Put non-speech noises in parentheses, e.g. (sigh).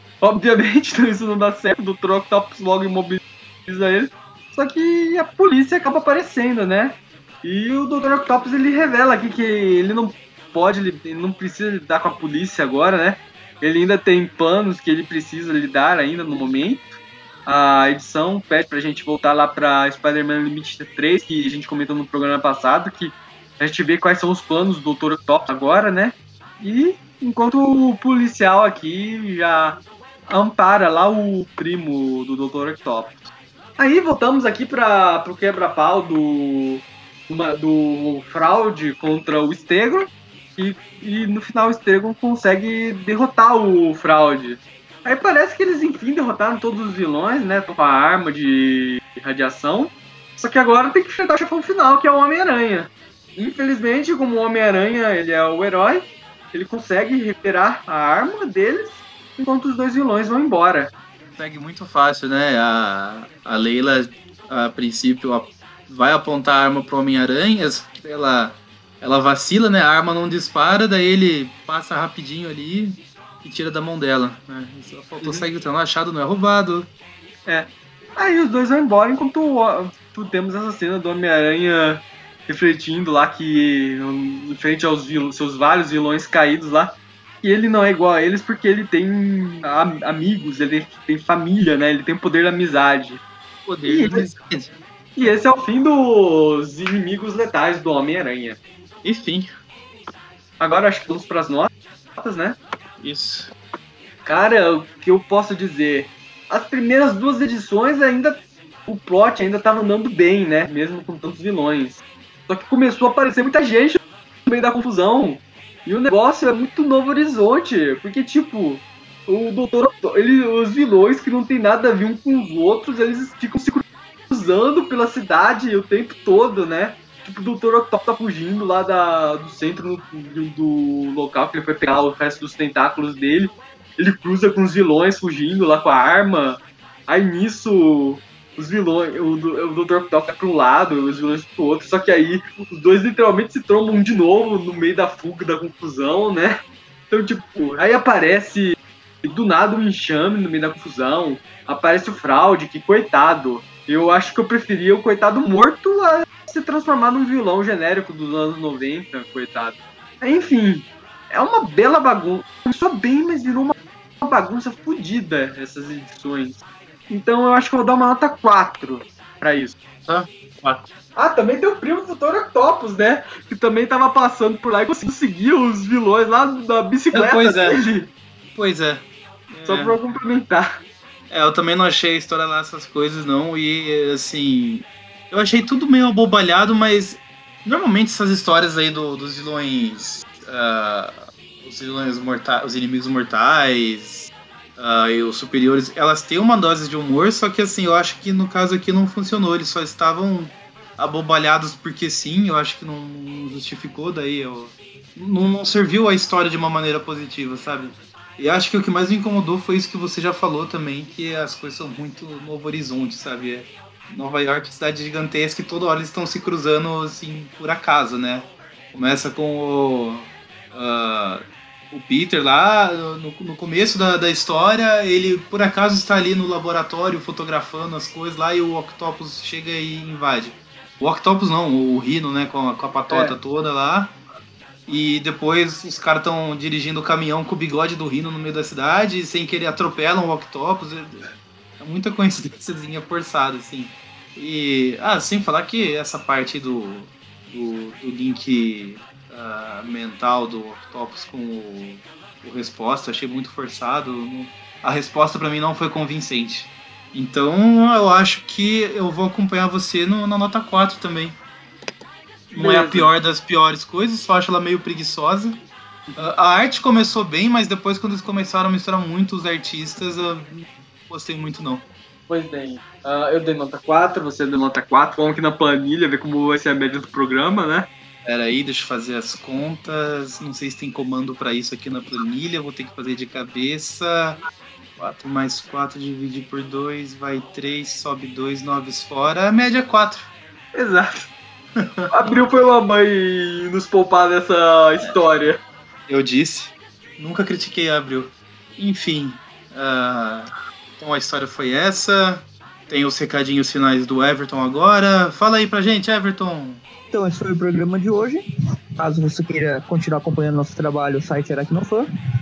Obviamente, isso não dá certo, o Dr. Octopus logo imobiliza ele. Só que a polícia acaba aparecendo, né? E o Dr. Octopus ele revela aqui que ele não pode, ele ele não precisa lidar com a polícia agora, né? Ele ainda tem planos que ele precisa lidar ainda no momento. A edição pede pra gente voltar lá pra Spider-Man Unlimited 3, que a gente comentou no programa passado, que a gente vê quais são os planos do Dr. Octopus agora, né? E enquanto o policial aqui já ampara lá o primo do Dr. Octopus. Aí voltamos aqui para pro quebra-pau do, uma- do fraude contra o Stegron. E, e no final o Stegron consegue derrotar o fraude. Aí parece que eles enfim derrotaram todos os vilões, né? Com a arma de radiação. Só que agora tem que enfrentar o chefão final, que é o Homem-Aranha. Infelizmente, como o Homem-Aranha ele é o herói, ele consegue recuperar a arma deles, enquanto os dois vilões vão embora. Segue muito fácil, né? A, a Leila, a princípio, a- vai apontar a arma pro Homem-Aranha, ela, ela vacila, né? A arma não dispara, daí ele passa rapidinho ali e tira da mão dela. Né? Só faltou Uhum. sair gritando, achado não é roubado. Aí os dois vão embora enquanto tu temos essa cena do Homem-Aranha refletindo lá que em frente aos seus vários vilões caídos lá. E ele não é igual a eles porque ele tem am- amigos, ele tem família, né? Ele tem o poder da amizade. Poder Ih, da amizade. E esse é o fim dos inimigos letais do Homem-Aranha. Enfim, Agora acho que vamos pras notas, né? Isso. Cara, o que eu posso dizer? As primeiras duas edições ainda. O plot ainda tava andando bem, né? Mesmo com tantos vilões. Só que começou a aparecer muita gente no meio da confusão. E o negócio é muito Novo Horizonte. Porque, tipo, o Doutor. Ele, os vilões que não tem nada a ver um com os outros, eles ficam se cruzando pela cidade o tempo todo, né? Tipo, o Dr. Octopus tá fugindo lá da, do centro do, do local que ele foi pegar o resto dos tentáculos dele. Ele cruza com os vilões fugindo lá com a arma. Aí nisso, os vilões, o, o Dr. Octopus vai pra um lado, os vilões pro outro. Só que aí os dois literalmente se trombam de novo no meio da fuga, da confusão, né? Então, tipo, aí aparece do nada um enxame no meio da confusão. Aparece o fraude, que coitado. Eu acho que eu preferia o coitado morto a se transformar num vilão genérico dos anos 90, coitado. Enfim, é uma bela bagunça. Começou bem, mas virou uma bagunça fodida essas edições. Então eu acho que eu vou dar uma nota 4 pra isso. Tá? Quatro. Ah, também tem o primo do Dr. Octopus, né? Que também tava passando por lá e conseguiu seguir os vilões lá da bicicleta É, pois é. dele. Pois é. Só É. pra eu complementar. É, eu também não achei a história lá essas coisas, não. E, assim. Eu achei tudo meio abobalhado, mas. Normalmente essas histórias aí do- dos vilões. ah, os vilões mortais. Os inimigos mortais. ah, e os superiores, elas têm uma dose de humor, só que assim, eu acho que no caso aqui não funcionou. Eles só estavam abobalhados porque sim, eu acho que não não justificou, daí eu. Não, não serviu a história de uma maneira positiva, sabe? E acho que o que mais me incomodou foi isso que você já falou também, que as coisas são muito Novo Horizonte, sabe? É Nova York, cidade gigantesca, e toda hora eles estão se cruzando, assim, por acaso, né? Começa com o, ah, o Peter lá, no, no começo da, da história, ele por acaso está ali no laboratório fotografando as coisas lá, e o Octopus chega e invade. O Octopus não, o Rino, né, com a, com a patota É. toda lá. E depois os caras estão dirigindo o caminhão com o bigode do Rino no meio da cidade, e sem querer atropelam o Octopus. Muita coincidênciazinha forçada, assim. E. Ah, sem falar que essa parte do. do, do Link ah, mental do Octopus com o, o resposta. Achei muito forçado. A resposta pra mim não foi convincente. Então eu acho que eu vou acompanhar você no- na nota 4 também. Não é a pior das piores coisas, só acho ela meio preguiçosa. A arte começou bem, mas depois quando eles começaram a misturar muito os artistas, eu gostei muito não. Pois bem, ah, eu dei nota 4, você deu nota 4. Vamos aqui na planilha ver como vai ser a média do programa, né? Pera aí, deixa eu fazer as contas. Não sei se tem comando pra isso aqui na planilha. Vou ter que fazer de cabeça. 4 mais 4 dividir por 2 vai 3, sobe 2, 9 fora. A média é 4. Exato. (laughs) Abriu pela mãe nos poupar dessa história. Eu disse. Nunca critiquei a Abril. Enfim. ah, então a história foi essa. Tem os recadinhos finais do Everton agora. Fala aí pra gente, Everton. Então, esse foi o programa de hoje. Caso você queira continuar acompanhando nosso trabalho, o site é Aracnofan.